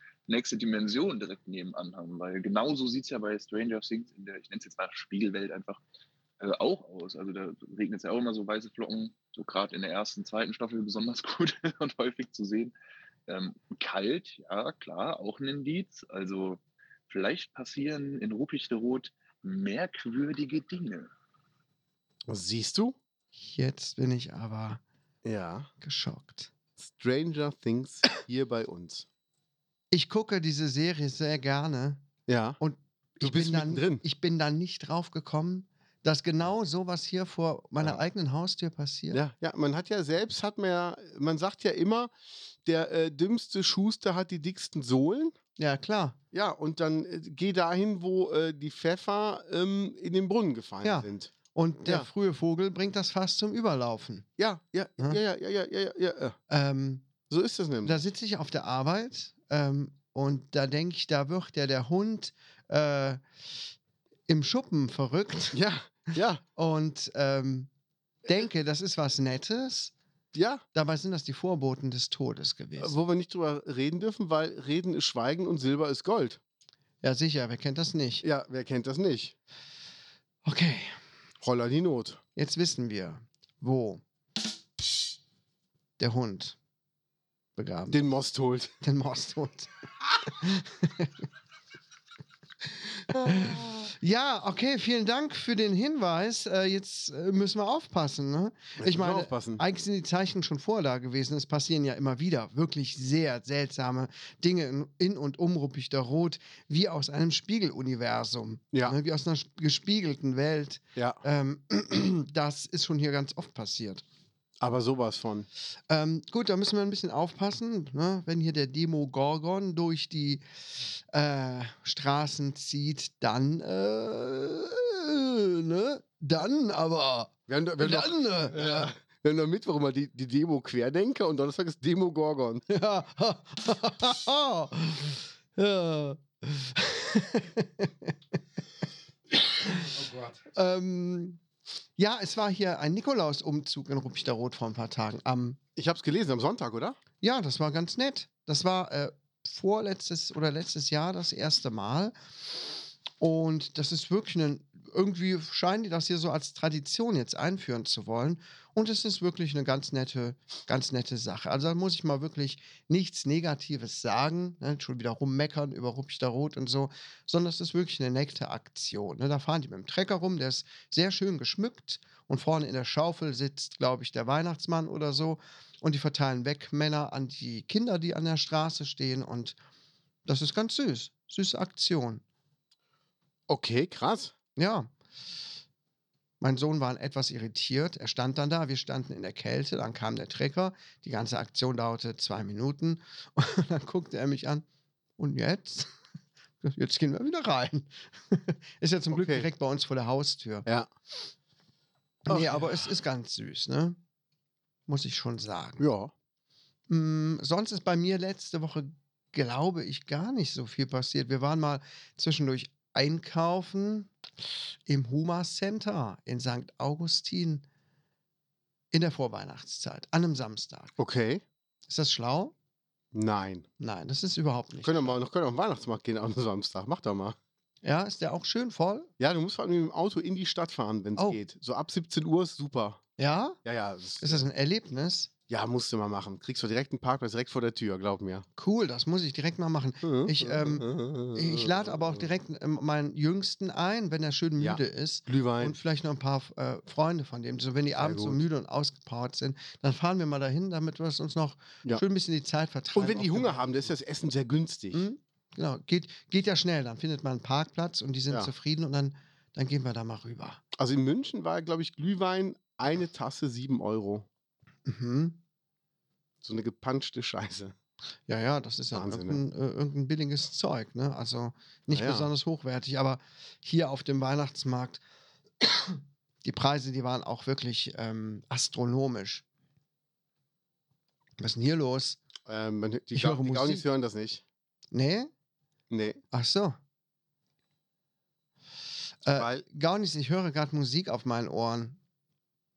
nächste Dimension direkt nebenan haben, weil genauso sieht es ja bei Stranger Things in der, ich nenne es jetzt mal Spiegelwelt einfach, äh, auch aus. Also da regnet es ja auch immer so weiße Flocken, so gerade in der ersten, zweiten Staffel besonders gut und häufig zu sehen. Ähm, kalt, ja klar, auch ein Indiz. Also Vielleicht passieren in Ruppichteroth merkwürdige Dinge. Siehst du? Jetzt bin ich aber Ja. geschockt. Stranger Things hier bei uns. Ich gucke diese Serie sehr gerne. Ja. Du ich bist bin dann, mittendrin. Ich bin dann nicht drauf gekommen, dass genau sowas hier vor meiner Ja. eigenen Haustür passiert. Ah. Ja, ja, man hat ja selbst, hat man ja, man sagt ja immer, der äh, dümmste Schuster hat die dicksten Sohlen. ja klar. Ja, und dann äh, geh dahin, wo äh, die Pfeffer ähm, in den Brunnen gefallen Ja. sind. Und der Ja. frühe Vogel bringt das Fass zum Überlaufen. Ja, ja, Ja. ja, ja, ja, ja, ja, ja, ja. Ähm, So ist das nämlich. da sitze ich auf der Arbeit ähm, und da denke ich, da wird ja der Hund äh, im Schuppen verrückt ja, ja, und ähm, denke, das ist was Nettes. Ja, Dabei sind das die Vorboten des Todes gewesen. wo wir nicht drüber reden dürfen, weil Reden ist Schweigen und Silber ist Gold. Ja, sicher, wer kennt das nicht? Ja, wer kennt das nicht? Okay, Holla die Not. jetzt wissen wir, wo der Hund begraben Den Most holt. den Morsthund. ja, okay, vielen Dank für den Hinweis. Äh, jetzt äh, müssen wir aufpassen. Ne? Ich Müssen wir meine, aufpassen. Eigentlich sind die Zeichen schon vorher da gewesen. Es passieren ja immer wieder wirklich sehr seltsame Dinge in, in und um Ruppichter Rot, wie aus einem Spiegeluniversum, Ja, ne? wie aus einer sp- gespiegelten Welt. ja. Ähm, das ist schon hier ganz oft passiert. Aber sowas von. Ähm, gut, da müssen wir ein bisschen aufpassen, ne? wenn hier der Demogorgon durch die äh, Straßen zieht, dann, äh, ne? Dann aber. Wir haben, doch- wir haben, doch, Dann. äh, ja. wir haben doch Mittwoch immer die, die Demo Querdenker und Donnerstag ist Demo Gorgon. Ja. Oh ja. ähm, ja, es war hier ein Nikolausumzug in Ruppichterroth vor ein paar Tagen. Am, Ich hab's gelesen am Sonntag, oder? ja, das war ganz nett. Das war äh, vorletztes oder letztes Jahr das erste Mal. Und das ist wirklich ein. Irgendwie scheinen die das hier so als Tradition jetzt einführen zu wollen. Und es ist wirklich eine ganz nette, ganz nette Sache. Also da muss ich mal wirklich nichts Negatives sagen, ne? schon wieder rummeckern über Ruppichterrot und so, sondern es ist wirklich eine nette Aktion. Ne? Da fahren die mit dem Trecker rum, der ist sehr schön geschmückt und vorne in der Schaufel sitzt, glaube ich, der Weihnachtsmann oder so und die verteilen Wegmänner an die Kinder, die an der Straße stehen und das ist ganz süß, süße Aktion. Okay, krass. Ja. Mein Sohn war etwas irritiert. Er stand dann da, wir standen in der Kälte, dann kam der Trecker. Die ganze Aktion dauerte zwei Minuten. Und dann guckte er mich an. Und jetzt? Jetzt gehen wir wieder rein. Ist ja zum Glück Okay. direkt bei uns vor der Haustür. Ja. Nee, Ach, aber es ist ganz süß, ne? Muss ich schon sagen. Ja. Mm, sonst ist bei mir letzte Woche, glaube ich, gar nicht so viel passiert. Wir waren mal zwischendurch einkaufen im Huma Center in St. Augustin in der Vorweihnachtszeit, an einem Samstag. Okay. Ist das schlau? Nein. Nein, das ist überhaupt nicht. Können wir mal, noch können wir auf den Weihnachtsmarkt gehen am Samstag. Mach doch mal. Ja, ist der auch schön voll? Ja, du musst vor allem mit dem Auto in die Stadt fahren, wenn es Oh. geht. So ab 17 Uhr ist super. Ja? Ja, ja. Das, Ist das ein Erlebnis? ja, musst du mal machen. Kriegst du direkt einen Parkplatz direkt vor der Tür, glaub mir. Cool, das muss ich direkt mal machen. Ich, ähm, Ich lade aber auch direkt ähm, meinen Jüngsten ein, wenn er schön Ja. müde ist. Glühwein. Und vielleicht noch ein paar äh, Freunde von dem. So, wenn die abends so gut. müde und ausgepowert sind, dann fahren wir mal dahin, damit wir es uns noch Ja. schön ein bisschen die Zeit vertreiben. Und wenn die auf genau. Hunger dem- haben, dann ist das Essen sehr günstig. Hm? Genau, geht, geht ja schnell. Dann findet man einen Parkplatz und die sind Ja. zufrieden und dann, dann gehen wir da mal rüber. Also in München war, glaube ich, Glühwein eine Tasse 7 Euro. Mhm. So eine gepanschte Scheiße. Ja, ja, das ist ja Wahnsinn, ne? irgendein, äh, irgendein billiges Zeug. Ne? Also nicht Na ja. besonders hochwertig, aber hier auf dem Weihnachtsmarkt, die Preise, die waren auch wirklich ähm, astronomisch. Was ist denn hier los? Ähm, man- die Ich Ga- höre die Gaunis Musik. hören das nicht. Nee? Nee, Ach so. Äh, weil Gaunis, ich höre gerade Musik auf meinen Ohren.